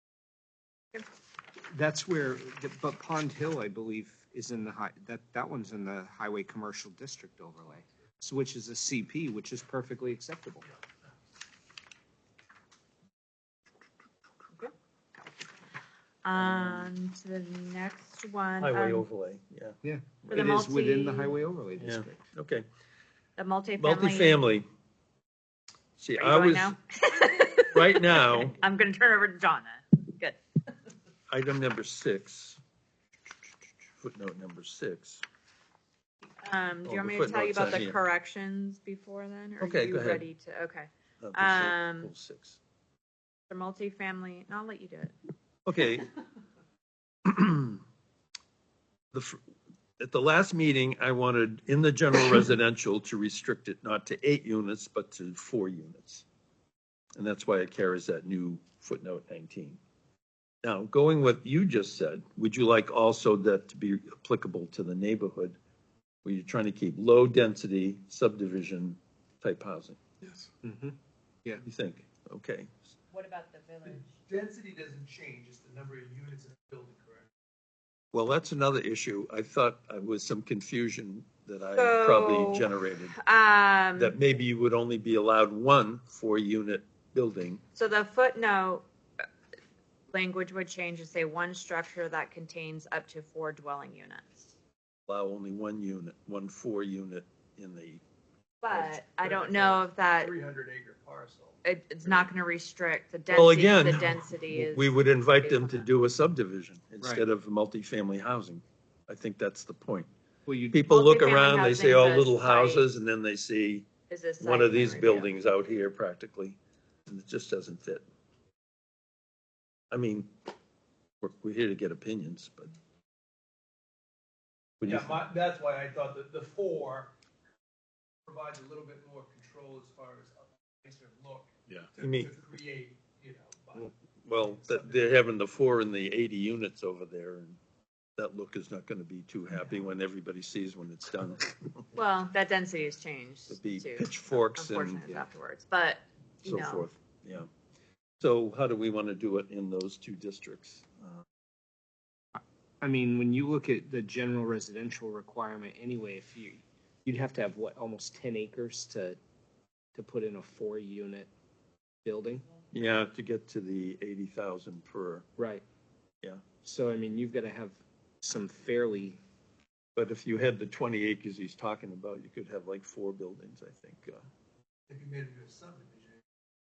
That's where, the- but Pond Hill, I believe, is in the high, that, that one's in the highway commercial district overlay. So which is a CP, which is perfectly acceptable. um, to the next one. Highway um, overlay, yeah, For the It is within the multi- highway overlay Yeah. district. okay. The multifamily. Multifamily. See, Are you I going was, now? right now, I'm gonna turn it over to John then. item number six, footnote number six. Um, do Oh, you want me the to tell you footnote's about on the here. corrections before then? or are Okay, you go ahead. Ready to, okay. of the Um, circle Six. The multifamily, no, I'll let you do it. Okay. The, fir- at the last meeting, I wanted in the general residential to restrict it not to eight units, but to four units. And that's why it carries that new footnote nineteen. Now, going with you just said, would you like also that to be applicable to the neighborhood? Where you're trying to keep low density subdivision type housing, Yes. Mhm. you think? Okay, What about the village? Density doesn't change, it's the number of units in the building, correct? Well, that's another issue. I thought I was some confusion that I probably So- generated, that Um, maybe you would only be allowed one four-unit building. so the footnote uh, language would change to say one structure that contains up to four dwelling units. Allow only one unit, one four-unit in the, But I don't Right. know if that, Three hundred acre parcel. it, it's not gonna restrict the Well, density, the again, density is. we would invite them to do a subdivision instead Right. of multifamily housing. I think that's the point. Well, you, People look Multifamily around, they say, housing oh, does little site- houses, and then they see is a one site of these review. buildings out here practically, and it just doesn't fit. I mean, we're, we're here to get opinions, but. What do you Yeah, think? my, that's why I thought that the four provides a little bit more control as far as a nicer look. Yeah. to- You mean- To create, you know, Well, Well, that, they're having the four and the eighty units over there, and that look is not gonna be too happy when everybody sees when it's done. Well, that density has changed It'd be too. pitchforks and Unfortunate afterwards, but, you so know. forth, yeah. So how do we wanna do it in those two districts? Uh, I mean, when you look at the general residential requirement anyway, if you, you'd have to have what, almost ten acres to, to put in a four-unit building? Yeah, to get to the eighty thousand per. Right. Yeah. So I mean, you've got to have some fairly, But if you had the twenty acres he's talking about, you could have like four buildings, I think. uh, if you made it into a subdivision,